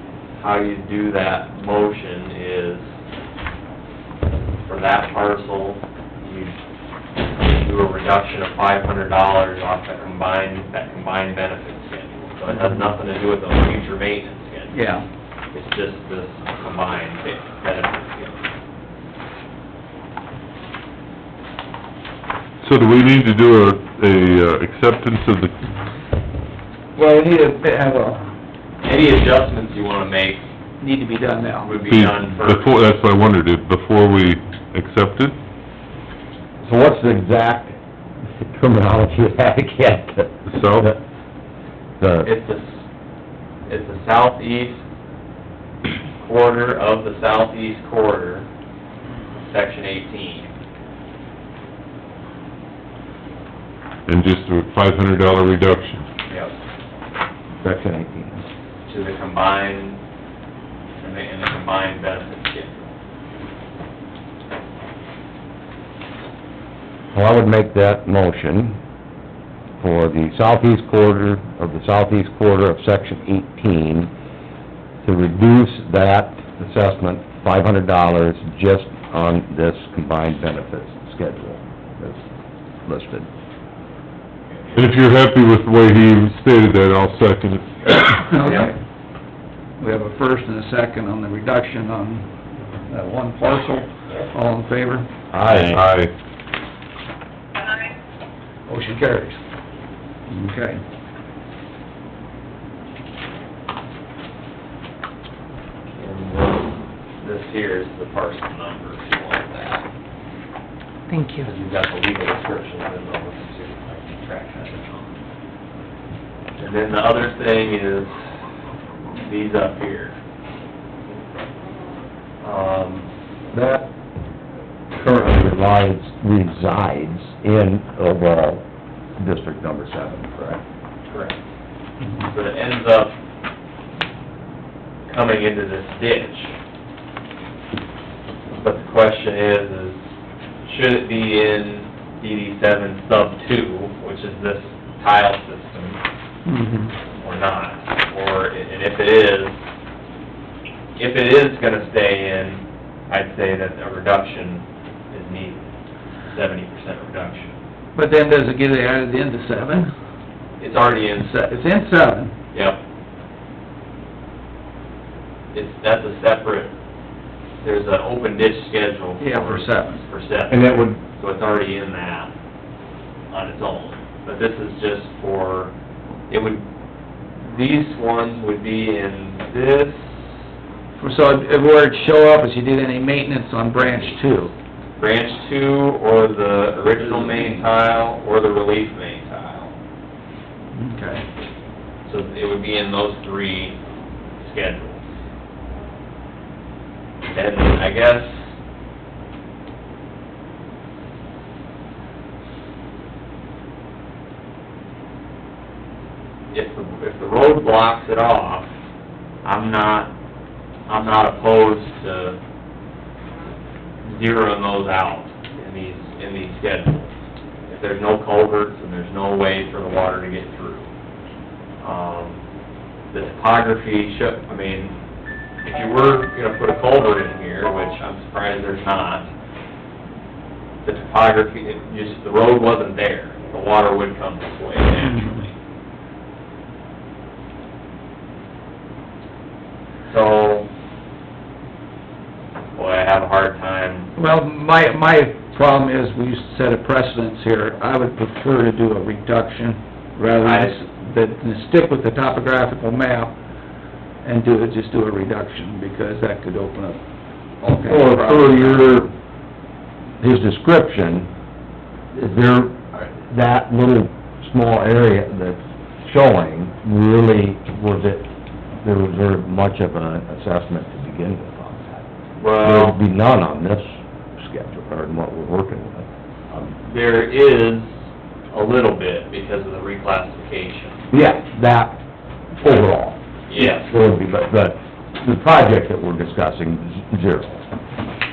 how you do that motion is, for that parcel, you do a reduction of five hundred dollars off the combined, that combined benefit schedule. So it has nothing to do with the future maintenance schedule. Yeah, It's just this combined benefit schedule. So do we need to do a, a uh, acceptance of the, well, we need to have a, Any adjustments you wanna make need to be done now. would be done first. before, that's what I wondered, if before we accept it? So what's the exact terminology of that again? South? The, It's the, it's the southeast quarter of the southeast quarter, section eighteen. And just a five hundred dollar reduction? Yep. section eighteen. To the combined, and the, and the combined benefit schedule. Well, I would make that motion for the southeast quarter of the southeast quarter of section eighteen to reduce that assessment five hundred dollars just on this combined benefits schedule that's listed. And if you're happy with the way he stated that, I'll second it. Okay. We have a first and a second on the reduction on that one parcel. All in favor? Aye. Motion carries. Okay. And this, this here is the parcel number, if you want that. Thank you. Cause you've got the legal description and all this, too, I can track that down. And then the other thing is, these up here. Um, That currently resides, resides in overall District Number Seven, correct? Correct. But it ends up coming into this ditch. But the question is, is should it be in DD seven sub two, which is this tile system, Mhm. or not? Or, and if it is, if it is gonna stay in, I'd say that a reduction is needed, seventy percent reduction. But then does it get added into seven? It's already in It's it's in seven. Yep. It's, that's a separate, there's an open ditch schedule. Yeah, for seven. For seven. And that would- So it's already in that on its own. But this is just for, it would, these ones would be in this, So it- where it'd show up is you did any maintenance on branch two. branch two, or the original main tile, or the relief main tile. Okay. So it would be in those three schedules. And I guess... If the, if the road blocks it off, I'm not, I'm not opposed to zeroing those out in these, in these schedules. If there's no culverts and there's no way for the water to get through. Um, the topography should, I mean, if you were gonna put a culvert in here, which I'm surprised there's not, the topography, it just, the road wasn't there, the water would come this way naturally. So, boy, I have a hard time, Well, my, my problem is we set a precedence here. I would prefer to do a reduction rather than, s- than stick with the topographical map and do it, just do a reduction because that could open up all kinds Or of per problems. your, his description, is there, that little small area that's showing, really, was it, there was very much of an assessment to begin with on that? There well... would be none on this schedule, or in what we're working with. Um, There is a little bit because of the reclassification. Yeah, that overall. Yes, There would be, but, but the project that we're discussing, z- zero.